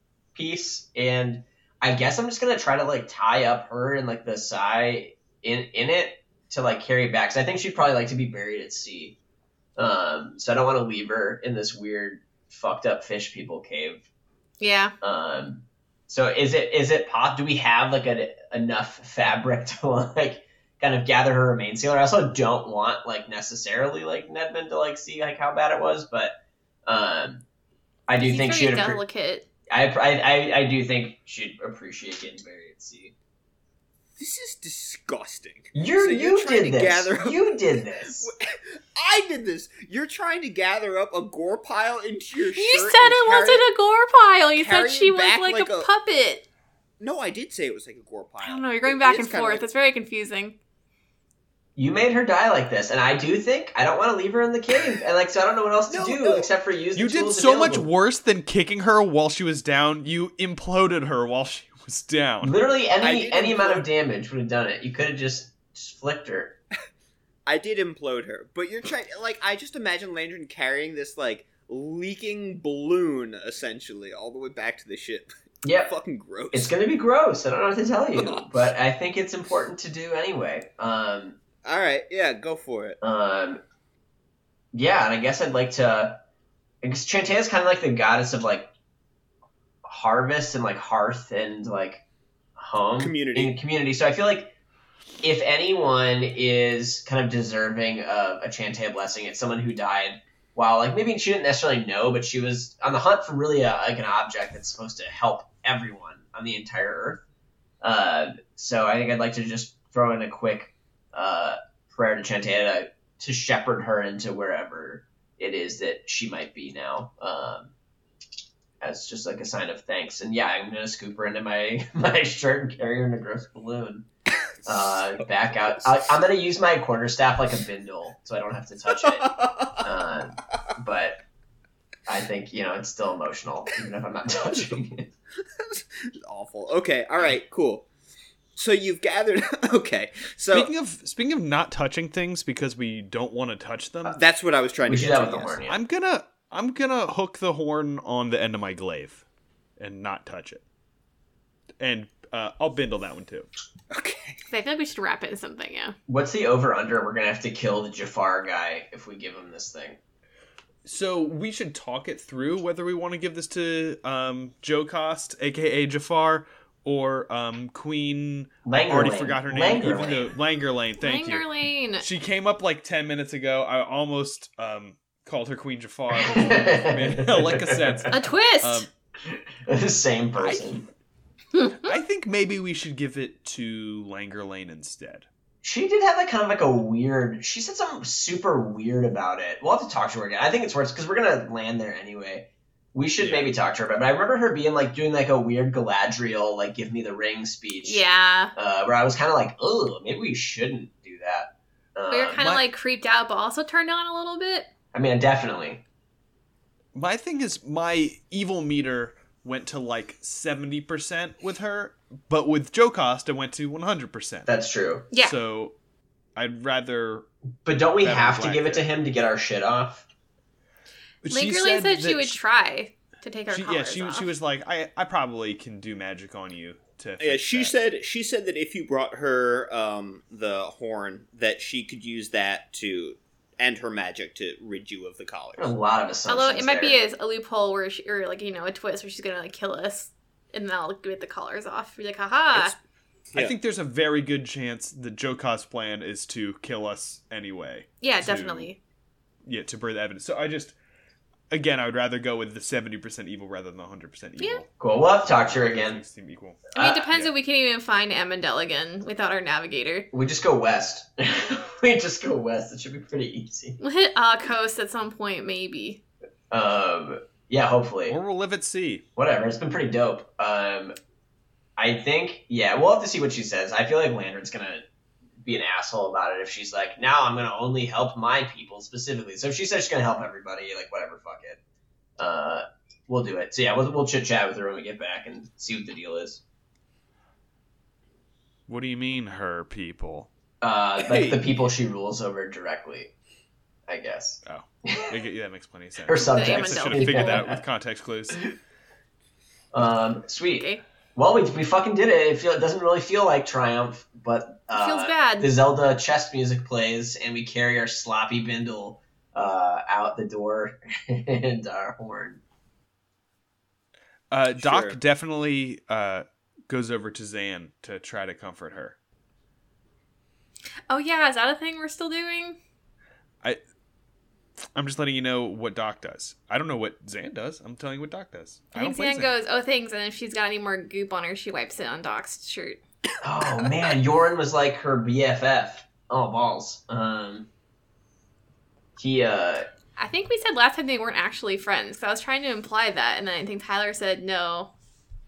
piece and I guess I'm just gonna try to like tie up her and like the sigh in in it to like carry back. 'Cause I think she'd probably like to be buried at sea. Um so I don't wanna leave her in this weird fucked up fish people cave. Yeah, Um, so is it is it pop? Do we have like a, enough fabric to like kind of gather her remains together? I also don't want like necessarily like Nedman to like see like how bad it was, but um, I do She's think she very would. Appre- delicate. I, I I I do think she'd appreciate getting buried at sea. This is disgusting. You're, So you're you trying did to this. gather- You did this. I did this. You're trying to gather up a gore pile into your shirt. You said and it carry- wasn't a gore pile. You said carry she it was back like, like a, a- puppet. No, I did say it was like a gore pile. I don't know. You're going It back is and kinda forth. like- It's very confusing. You made her die like this, and I do think I don't want to leave her in the cave, and like so I don't know what else to No, do no. except for use. you the did tools so much available. worse than kicking her while she was down. You imploded her while she was down. Literally I any didn't any amount of vote. damage would have done it. You could have just, just flicked her. I did implode her, but you're trying. Like I just imagine Landrin carrying this like leaking balloon essentially all the way back to the ship. Yep. Fucking gross. It's gonna be gross. I don't know what to tell you, but I think it's important to do anyway. Um, All right, yeah, go for it. um, yeah, and I guess I'd like to. Because Chantana's kind of like the goddess of like harvest and like hearth and like home Community. and community. So I feel like if anyone is kind of deserving of a Chantea blessing, it's someone who died while like maybe she didn't necessarily know, but she was on the hunt for really a, like an object that's supposed to help everyone on the entire earth. Uh, so I think I'd like to just throw in a quick uh, prayer to Chantea to, to shepherd her into wherever it is that she might be now. Um, as just like a sign of thanks. And yeah, I'm gonna scoop her into my my shirt and carry her in a gross balloon. Uh, back out. I, I'm gonna use my quarterstaff like a bindle, so I don't have to touch it. Um, but I think you know it's still emotional, even if I'm not touching it. Awful. Okay, all right, cool. So you've gathered. okay, so Speaking of speaking of not touching things because we don't want to touch them, that's what I was trying We to should get. have to, with the yes. horn. Yeah. I'm gonna I'm gonna hook the horn on the end of my glaive and not touch it. And Uh, I'll bindle that one too. Okay. 'Cause I feel like we should wrap it in something, yeah. What's the over under? We're gonna have to kill the Jafar guy if we give him this thing. So we should talk it through whether we want to give this to um, Joe Cost, aka Jafar, or um, Queen. I Langerling. already forgot her name. Even Langerling. though Langerlane, thank you. Langerlane. She came up like ten minutes ago. I almost um, called her Queen Jafar. like a sense. A twist! Um, the same person. I think maybe we should give it to Langerlane instead. She did have like kind of like a weird. She said something super weird about it. We'll have to talk to her again. I think it's worth because we're gonna land there anyway. We should Yeah. maybe talk to her about. it. But I remember her being like doing like a weird Galadriel like give me the ring speech. yeah. Uh, where I was kind of like, oh, maybe we shouldn't do that. Um, We were kind of uh, my- like creeped out, but also turned on a little bit. I mean, definitely. My thing is, my evil meter went to like 70% with her, but with Joe Cost, it went to 100%. That's true. Yeah. So I'd rather. But don't we That have was to whack give it to there. him to get our shit off? Langerlane said, she that would try to take her she- yeah, collars she, off. she was like, I, I probably can do magic on you to. Yeah, fix she that." said she said that if you brought her um, the horn, that she could use that to and her magic to rid you of the collar. A lot of assumptions. Although it might be there. a, a loophole where she, or like you know a twist where she's gonna like kill us, and then I'll get the collars off. Be like, haha. It's- I Yeah. think there's a very good chance that Joe Cost's plan is to kill us anyway. Yeah, to- definitely. yeah to birth evidence so i just again i would rather go with the 70% evil rather than the 100% evil Yeah. Cool. We'll have to talk to her Those again. things seem equal I mean, it Uh, depends Ah, yeah. if we can even find Amandel again without our navigator. We just go west. we just go west. It should be pretty easy. We'll hit uh, coast at some point, maybe. Um, yeah, hopefully. or we'll live at sea Whatever. It's been pretty dope. Um, I think. Yeah, we'll have to see what she says. I feel like Landron's gonna be an asshole about it if she's like, "Now I'm gonna only help my people specifically." So if she says she's gonna help everybody, like whatever, fuck it. Uh, we'll do it. So yeah, we'll, we'll chit chat with her when we get back and see what the deal is. what do you mean her people Uh, like the people she rules over directly, I guess. Oh. I get- yeah, that makes plenty of sense Her i subjects. guess Amandel i should have figured that out with context clues Um, sweet. Okay, Well, we, we fucking did it. It, feel, it doesn't really feel like triumph, but uh, feels bad. The Zelda chest music plays, and we carry our sloppy bindle uh, out the door and our horn. uh, doc Sure. definitely uh, goes over to zan to try to comfort her oh yeah, is that a thing we're still doing? i'm just letting you know what doc does i don't know what zan does i'm telling you what doc does I think don't play Zan goes, oh thanks, and if she's got any more goop on her, she wipes it on Doc's shirt. Oh man, Yorin was like her BFF. Oh balls. Um, he uh, I think we said last time they weren't actually friends, so I was trying to imply that, and then I think Tyler said no.